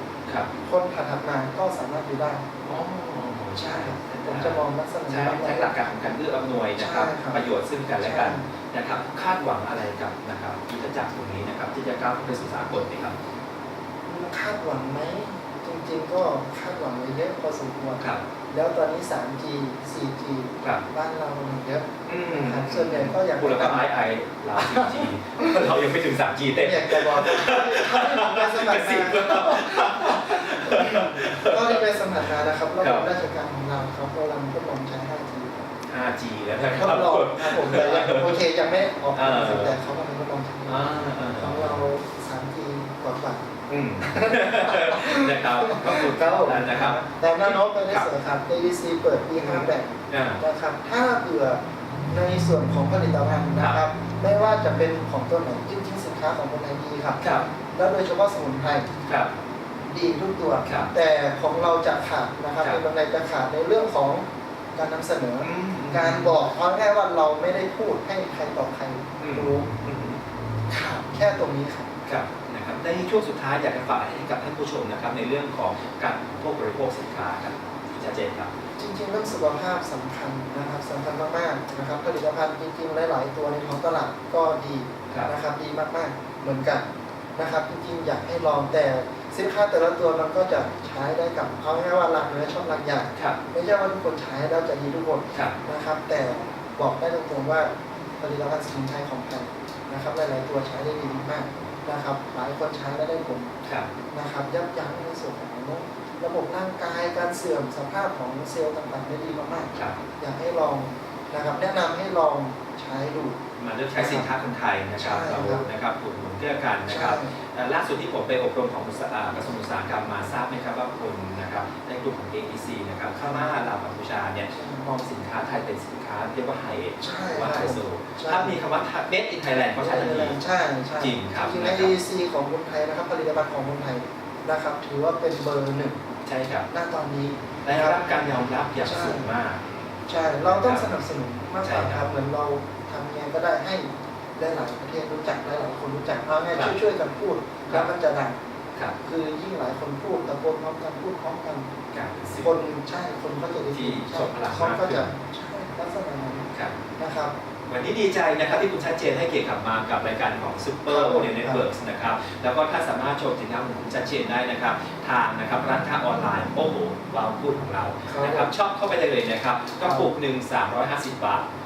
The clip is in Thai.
ครับ คนถัดๆมาก็สามารถอยู่ได้อ๋อใช่ผมจะมองลักษณะใช้นั้นใช้หลักการของการเอื้ออำนวยนะครับใช่ครับ ประโยชน์ซึ่งกันและกัน นะครับคาดหวังอะไรกับนะครับกิจจักรตรงนี้นะครับ ที่จะก้าวเข้าไปสู่สากลไหมครับคาดหวังไหมจริงๆก็คาดหวังไว้เยอะพอสมควรครับ แล้วตอนนี้ 3G 4G ครับบ้านเรามันเยอะอืมครับส่วนใหญ่ก็อยากพูดแล้วก็ไอไอลาว 4G เรายังไม่ถึง 3G เต็มอยากจะบอกว่าถ้าได้ผมไปสมัครงานก็ได้ไปสมัครงานนะครับระบบราชการของเราเขากำลังทดลองใช้ 5G 5G แล้วนะคทรับดลองครับผมแต่ยังโอเคยังไม่ออกเออแต่เขากำลังทดลองใช้อ่าอ่าของเรา 3G กว่าๆอืมนะครับก็คือครับผมนั่นนะครับแต่หน้าโน้ตไปได้สวยครับ AVC เปิดปี58 อ่า นะครับถ้าเผื่อในส่วนของผลิตภัณฑ์นะครับไม่ว่าจะเป็นของตัวไหนจริงๆสินค้าค้าของคนไทยดีครับ ครับแล้วโดยเฉพาะสมุนไพรครับ ดีทุกตัว ครับแต่ของเราจะขาดนะครับครับเป็นบางในจะขาดในเรื่องของ การนำเสนอออืมการบอกเอาง่ายๆว่าเราไม่ได้พูดให้ใครต่อใครอืมรู้อืมขาดแค่ตรงนี้ครับครับนะครับในช่วงสุดท้ายอยากจะฝากอะไรให้กับท่านผู้ชมนะครับ ในเรื่องของการพวกบริโภคสินค้าครับชัดเจนครับ จริงๆเรื่องสุขภาพสำคัญนะครับสำคัญมากๆนะครับผลิตภัณฑ์จริงๆหลายๆตัวในท้องตลาดก็ดีครับนะครับดีมากๆเหมือนกันนะครับ จริงๆอยากให้ลองแต่ สินค้าแต่ละตัวมันก็จะใช้ได้กับเอาง่ายๆว่าหลักเนื้อชอบหลักอย่างครับ ไม่ใช่ว่าทุกคนใช้แล้วจะดีทุกคนครับ นะครับ แต่บอกได้ตรงๆว่าผลิตภัณฑ์สมุนไพรของไทยนะครับหลายๆตัวใช้ได้ดีมากนะครับ หลายคนใช้แล้วได้ผลครับ นะครับ ยับยั้งในส่วนของระบบร่างกายการเสื่อมสภาพของเซลล์ต่างๆได้ดีมากครับ ๆอยากให้ลองนะครับ แนะนำให้ลองใช้ดูมาเลือกใช้สินค้าคนไทยนะครับใช่เราครับนะครับอุดหนุนเกื้อกันนะครับใช่เอ่อล่าสุดที่ผมไปอบรมของอุตสาหกระทรวงอุตสาหกรรมมาทราบไหมครับว่าคุณนะครับในกลุ่มของ AEC นะครับเข้ามาลาวกัมพูชาเนี่ยมองสินค้าไทยเป็นสินค้าเรียกว่าไฮเอ็นใช่ว่าคไฮรับโซใช่ถ้ามีคำว่า made in Thailand ก็ใช้ทันทีใช่ใช่จริงครับจริงๆในนะครับ AEC ของคนไทยนะครับผลิตภัณฑ์ของคนไทยนะครับถือว่าเป็นเบอร์หนึ่งใช่ครับณตอนนี้ได้รับการยอมรับอย่างสูงมากใช่เราต้องสนับสนุนมากกว่าใช่คครัรับบเหมือนเรา ทำยังไงก็ได้ให้หลายๆประเทศรู้จักหลายๆคนรู้จักเอาง่ายครับๆช่วยๆกันพูดครัแล้บวมันจะดังครับคือยิ่งหลายคนพูดตะโกนพร้อมกันพูดพร้อมกันการเป็นสิ่งคนใช่คนก็จะได้ที่ใช่ส่งพลังเขามากก็ขึ้นจะใช่ลักษณะนั้นครับนะครับ วันนี้ดีใจนะครับที่คุณชัดเจนให้เกียรติกลับมากับรายการของ Super ครับผม Model Networks นะครับ แล้วก็ถ้าสามารถชมสินค้าของคุณชัดเจนได้นะครับ ทางนะครับร้านค้าออนไลน์โอ้โหว้าวพูดของเราครับนะครับชอบเข้าไปได้เลยนะครับกระปุกหนึ่ง350บาท